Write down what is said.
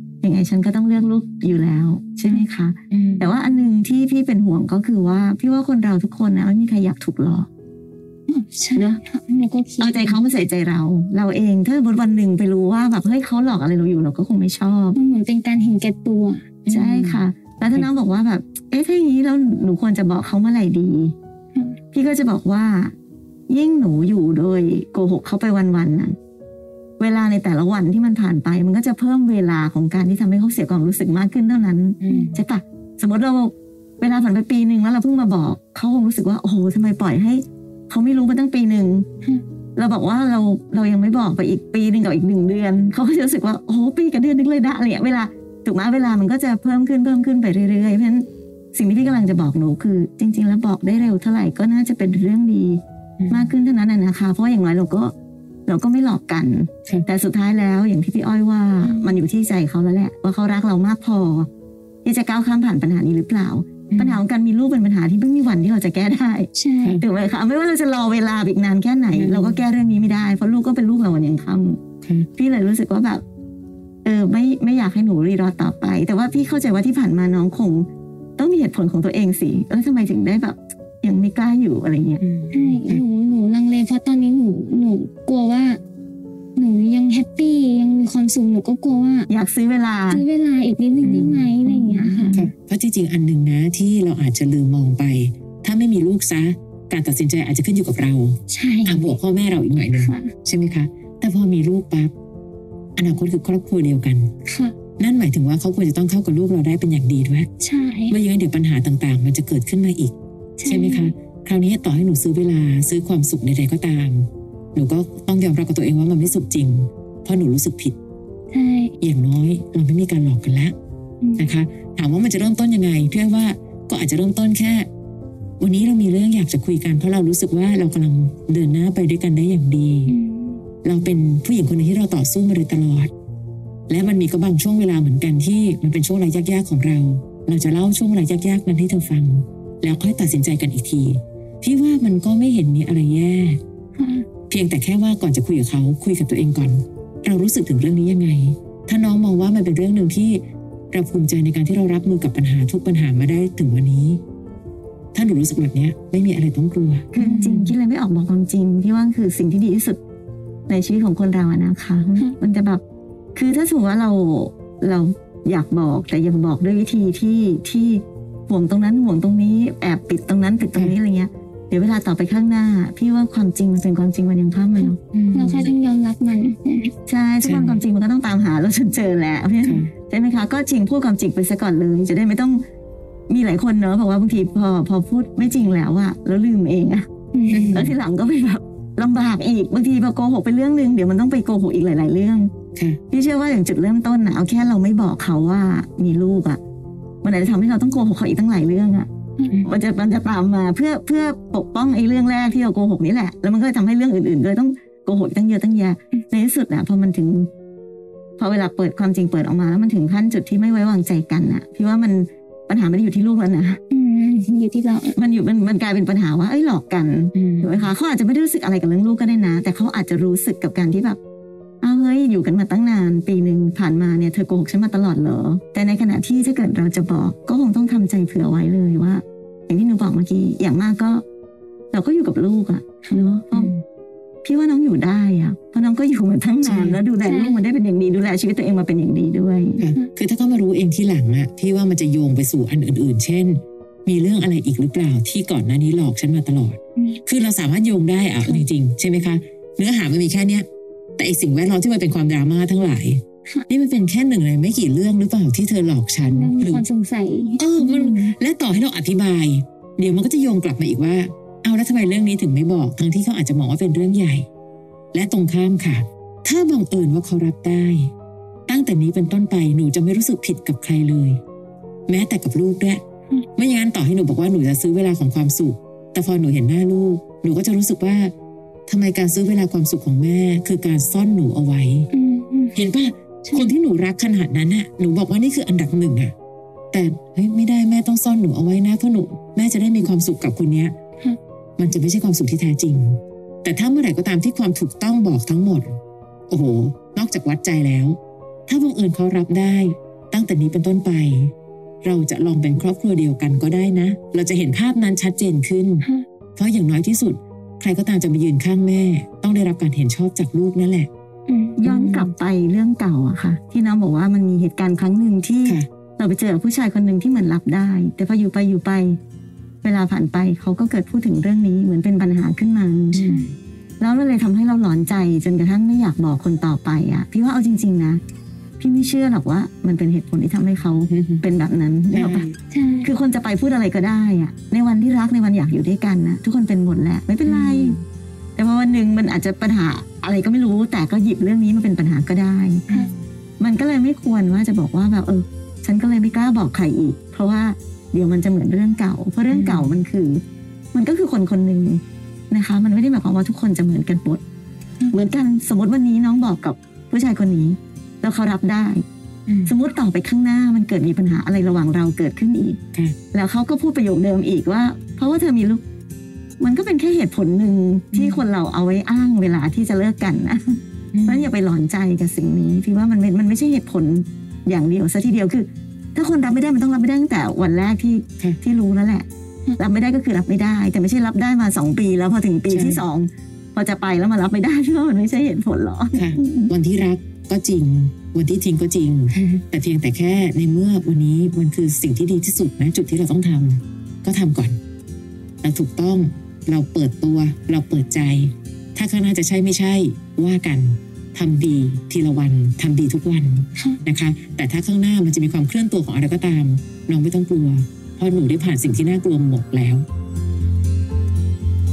ยังไงฉันก็ต้องเลือกลูกอยู่แล้วใช่ไหมคะ แต่ว่าอันหนึงที่พี่เป็นห่วงก็คือว่าพี่ว่าคนเราทุกคนนะไม่มีใครอยากถูกหลอก ใช่ค่ะหนูก็คิด เอาใจเขามาใส่ใจเรา เราเองถ้าสมมติวันหนึ่งไปรู้ว่าแบบเฮ้ยเขาหลอกอะไรเราอยู่เราก็คงไม่ชอบ มันเหมือนเป็นการเห็นแก่ตัว ใช่ค่ะ แล้วถ้าน้องบอกว่าแบบ เอ๊ะถ้าอย่างนี้แล้วหนูควรจะบอกเขาเมื่อไหร่ดี อืม พี่ก็จะบอกว่า ยิ่งหนูอยู่โดยโกหกเขาไปวันๆน่ะเวลาในแต่ละวันที่มันผ่านไป มันก็จะเพิ่มเวลาของการที่ทำให้เขาเสียความรู้สึกมากขึ้นเท่านั้น ใช่ปะสมมติเราเวลาผ่านไปปีหนึ่งแล้วเราเพิ่งมาบอกเขาคงรู้สึกว่าโอ้โหทำไมปล่อยให้เขาไม่รู้มาตั้งปีหนึ่ง อืม เราบอกว่าเราเรายังไม่บอกไปอีกปีหนึ่งกับอีกหนึ่งเดือนเขาก็จะรู้สึกว่าโอ้โหปีกับเดือนนึงเลยนะอะไรเงี้ยเวลาถูกไหมเวลามันก็จะเพิ่มขึ้นเพิ่มขึ้นไปเรื่อยๆเพราะฉะนั้นสิ่งที่พี่กำลังจะบอกหนูคือ จริง ๆ แล้วบอกได้เร็วเท่าไหร่ก็น่าจะเป็นเรื่องดี มากขึ้นเท่านั้นน่ะนะคะ เพราะอย่างน้อยเราก็เราก็ไม่หลอกกัน ครับ แต่สุดท้ายแล้วอย่างที่พี่อ้อยว่า อืม มันอยู่ที่ใจเขาแล้วแหละ ว่าเขารักเรามากพอ ที่จะก้าวข้ามผ่านปัญหานี้หรือเปล่า ปัญหาของการมีลูกเป็นปัญหาที่ไม่มีวันที่เราจะแก้ได้ ใช่ ถูกไหมคะไม่ว่าเราจะรอเวลาอีกนานแค่ไหน อืม เราก็แก้เรื่องนี้ไม่ได้เพราะลูกก็เป็นลูกเราวันยังค่ ค่ะ ำพี่เลยรู้สึกว่าแบบ เออไม่ไม่อยากให้หนูรีรอต่อไป แต่ว่าพี่เข้าใจว่าที่ผ่านมาน้องคง ต้องมีเหตุผลของตัวเองสิแล้วทำไมถึงได้แบบ ยังไม่กล้าอยู่อะไรเงี้ย ใช่หนูหนูลังเลเพราะตอนนี้หนูหนูกลัวว่า หนูยังแฮปปี้ยังมีความสุขหนูก็กลัวว่า อยากซื้อเวลา ซื้อเวลาอีกนิดนึงได้ไหมอะไรอย่างเงี้ยค่ะ ค่ะเพราะจริงๆ อันหนึ่งนะที่เราอาจจะลืมมองไป ถ้าไม่มีลูกซะ การตัดสินใจอาจจะขึ้นอยู่กับเรา ใช่ อ่ะบวกพ่อแม่เราอีกหน่อยหนึง ค่ะ ใช่ไหมคะ แต่พอมีลูกปั๊บอนาคตคือครอบครัวเดียวกัน ค่ะ นั่นหมายถึงว่าเขาควรจะต้องเข้ากับลูกเราได้เป็นอย่างดีด้วย ใช่ ไม่อย่างนั้นเดี๋ยวปัญหาต่างๆ มันจะเกิดขึ้นมาอีก ใช่ไหมคะ คราวนี้ต่อให้หนูซื้อเวลาซื้อความสุขใดๆก็ตาม หนูก็ต้องยอมรับกับตัวเองว่ามันไม่สุขจริง เพราะหนูรู้สึกผิด ใช่ อย่างน้อยเราไม่มีการหลอกกันแล้ว นะคะถามว่ามันจะเริ่มต้นยังไงพี่อ้อยว่าก็อาจจะเริ่มต้นแค่ วันนี้เรามีเรื่องอยากจะคุยกันเพราะเรารู้สึกว่าเรากำลังเดินหน้าไปด้วยกันได้อย่างดี อืม เราเป็นผู้หญิงคนหนึงที่เราต่อสู้มาโดยตลอด และมันมีก็บางช่วงเวลาเหมือนกันที่มันเป็นช่วงเวลายากๆของเรา เราจะเล่าช่วงเวลายากๆนั้นให้เธอฟัง แล้วค่อยตัดสินใจกันอีกทีพี่ว่ามันก็ไม่เห็นมีอะไรแย่ ค่ะ เพียงแต่แค่ว่าก่อนจะคุยกับเขาคุยกับตัวเองก่อน เรารู้สึกถึงเรื่องนี้ยังไง ถ้าน้องมองว่ามันเป็นเรื่องหนึ่งที่เราภูมิใจในการที่เรารับมือกับปัญหาทุกปัญหามาได้ถึงวันนี้ ถ้าหนูรู้สึกแบบเนี้ยไม่มีอะไรต้องกลัว คือจริงๆคิดอะไรไม่ออกบอกความจริงที่ว่าคือสิ่งที่ดีที่สุดในชีวิตของคนเราอะนะคะ ค่ะ มันจะแบบคือถ้าสมมติว่าเราเราอยากบอกแต่ยังบอกด้วยวิธีที่ที่ห่วงตรงนั้นห่วงตรงนี้แอบปิดตรงนั้นปิดตรงนี้อะไรเงี้ยเดี๋ยวเวลาต่อไปข้างหน้า พี่ว่าความจริงมันเป็นความจริงวันยังข้ามมันเนาะ เราแค่ต้องยอมรับมัน ใช่ซึ่งความจริงมันก็ต้องตามหาเราจนเจอแหละเพราะฉะนั้น ค่ะ ใช่ไหมคะก็จริงพูดความจริงไปซะก่อนเลยจะได้ไม่ต้องมีหลายคนเนอะบอกว่าบางทีพอพอพูดไม่จริงแล้วอะแล้วลืมเองอะแล้วทีหลังก็ไปแบบลำบากอีกบางทีพอโกหกไปเรื่องหนึ่งเดี๋ยวมันต้องไปโกหกอีกหลาย ๆ เรื่อง ค่ะ พี่เชื่อว่าอย่างจุดเริ่มต้นนะเอาแค่เราไม่บอกเขาว่ามีลูกอะมันอาจจะทำให้เราต้องโกหกเขาอีกตั้งหลายเรื่องอะ อืม มันจะมันจะตามมาเพื่อเพื่อปกป้องไอ้เรื่องแรกที่เราโกหกนี่แหละ แล้วมันก็จะทำให้เรื่องอื่นๆก็ต้องโกหกอีกตั้งเยอะตั้งแยะ ในที่สุดอะพอมันถึง พอเวลาเปิดความจริงเปิดออกมาแล้วมันถึงขั้นจุดที่ไม่ไว้วางใจกันอะพี่ว่ามันปัญหาไม่ได้อยู่ที่ลูกแล้วนะ อืมอยู่ที่เรา มันอยู่มันมันกลายเป็นปัญหาว่าเอ้ยหลอกกัน อืม ถูกไหมคะเขาอาจจะไม่ได้รู้สึกอะไรกับเรื่องลูกก็ได้นะ แต่เขาอาจจะรู้สึกกับการที่แบบอ้าวเฮ้ยอยู่กันมาตั้งนาน ปีหนึ่งผ่านมาเนี่ยเธอโกหกฉันมาตลอดเหรอแต่ในขณะที่ถ้าเกิดเราจะบอกก็คงต้องทำใจเผื่อไว้เลยว่า อย่างที่หนูบอกเมื่อกี้อย่างมากก็ เราก็อยู่กับลูกอะเนาะเพราะ พี่ว่าน้องอยู่ได้อะเพราะน้องก็อยู่มาทั้งนานแล้วดูแลลูกมันได้เป็นอย่างดีดูแลชีวิตตัวเองมาเป็นอย่างดีด้วย ค่ะคือถ้าเขามารู้เองที่หลังอะพี่ว่ามันจะโยงไปสู่อันอื่น ๆ เช่น มีเรื่องอะไรอีกหรือเปล่าที่ก่อนหน้านี้หลอกฉันมาตลอด คือเราสามารถโยงได้อะเอาจริงๆใช่ไหมคะ เนื้อหามันมีแค่เนี้ย แต่ไอสิ่งแวดล้อมที่มันเป็นความดราม่าทั้งหลาย นี่มันเป็นแค่หนึ่งในไม่กี่เรื่องหรือเปล่าที่เธอหลอกฉัน เรามี หรือ ความสงสัย เออมันและต่อให้เราอธิบาย เดี๋ยวมันก็จะโยงกลับมาอีกว่า เอาแล้วทำไมเรื่องนี้ถึงไม่บอก ทั้งที่เขาอาจจะมองว่าเป็นเรื่องใหญ่ และตรงข้ามค่ะ ถ้าบังเอิญว่าเขารับได้ ตั้งแต่นี้เป็นต้นไปหนูจะไม่รู้สึกผิดกับใครเลย แม้แต่กับลูกด้วย อืม ไม่อย่างนั้นต่อให้หนูบอกว่าหนูจะซื้อเวลาของความสุข แต่พอหนูเห็นหน้าลูก หนูก็จะรู้สึกว่าทำไมการซื้อเวลาความสุขของแม่ คือการซ่อนหนูเอาไว้ อืมอืม เห็นป่ะ ใช่ คนที่หนูรักขนาดนั้นน่ะ หนูบอกว่านี่คืออันดับหนึ่งอะแต่เฮ้ยไม่ได้แม่ต้องซ่อนหนูเอาไว้นะเพราะหนูแม่จะได้มีความสุขกับคนเนี้ย มันจะไม่ใช่ความสุขที่แท้จริง แต่ถ้าเมื่อไหร่ก็ตามที่ความถูกต้องบอกทั้งหมด โอ้โห นอกจากวัดใจแล้ว ถ้าบังเอิญเขารับได้ ตั้งแต่นี้เป็นต้นไป เราจะลองเป็นครอบครัวเดียวกันก็ได้นะ เราจะเห็นภาพนั้นชัดเจนขึ้น ฮะ เพราะอย่างน้อยที่สุด ใครก็ตามจะมายืนข้างแม่ ต้องได้รับการเห็นชอบจากลูกนั่นแหละ อืม ย้อนกลับไปเรื่องเก่าอะค่ะ ที่น้องบอกว่ามันมีเหตุการณ์ครั้งหนึ่งที่ ค่ะ เราไปเจอผู้ชายคนหนึ่งที่เหมือนรับได้ แต่พออยู่ไปอยู่ไป เวลาผ่านไปเขาก็เกิดพูดถึงเรื่องนี้เหมือนเป็นปัญหาขึ้นมา แล้วมันเลยทำให้เราหลอนใจจนกระทั่งไม่อยากบอกคนต่อไปอะพี่ว่าเอาจริง ๆ นะ พี่ไม่เชื่อหรอกว่า มันเป็นเหตุผลที่ทำให้เขาเป็นแบบนั้นไม่เอาปะ ใช่ คือคนจะไปพูดอะไรก็ได้อะในวันที่รักในวันอยากอยู่ด้วยกันนะทุกคนเป็นหมดแหละไม่เป็นไร แต่ว่าวันหนึ่งมันอาจจะปัญหาอะไรก็ไม่รู้ แต่ก็หยิบเรื่องนี้มาเป็นปัญหาก็ได้ ค่ะ มันก็เลยไม่ควรว่าจะบอกว่าแบบเออ ฉันก็เลยไม่กล้าบอกใครอีก เพราะว่าเดี๋ยวมันจะเหมือนเรื่องเก่า เพราะเรื่องเก่ามันคือ มันก็คือคนคนหนึ่งนะคะ มันไม่ได้หมายความว่าทุกคนจะเหมือนกันหมดเหมือนกันสมมติวันนี้น้องบอกกับผู้ชายคนนี้ แล้วเขารับได้ อืม สมมติต่อไปข้างหน้ามันเกิดมีปัญหาอะไรระหว่างเราเกิดขึ้นอีก ค่ะ แล้วเขาก็พูดประโยคเดิมอีกว่า เพราะว่าเธอมีลูก มันก็เป็นแค่เหตุผลหนึ่งที่คนเราเอาไว้อ้างเวลาที่จะเลิกกันนะเพราะฉะนั้นอย่าไปหลอนใจกับสิ่งนี้พี่ว่ามันไม่มันไม่ใช่เหตุผลอย่างเดียวซะทีเดียวคือ ถ้าคนรับไม่ได้มันต้องรับไม่ได้ตั้งแต่วันแรกที่ ค่ะ ที่รู้แล้วแหละ รับไม่ได้ก็คือรับไม่ได้ แต่ไม่ใช่รับได้มาสองปี แล้วพอถึงปีที่สองพอจะไปแล้วมารับไม่ได้ พี่ว่ามันไม่ใช่เหตุผลหรอก ค่ะ วันที่รักก็จริง วันที่ทิ้งก็จริง แต่เพียงแต่แค่ในเมื่อวันนี้มันคือสิ่งที่ดีที่สุดนะจุดที่เราต้องทำก็ทำก่อนเราถูกต้องเราเปิดตัว เราเปิดใจ ถ้าข้างหน้าจะใช่ไม่ใช่ ว่ากันทำดีทีละวันทำดีทุกวัน ค่ะ นะคะ แต่ถ้าข้างหน้ามันจะมีความเคลื่อนตัวของอะไรก็ตามน้องไม่ต้องกลัว เพราะหนูได้ผ่านสิ่งที่น่ากลัวหมดแล้ว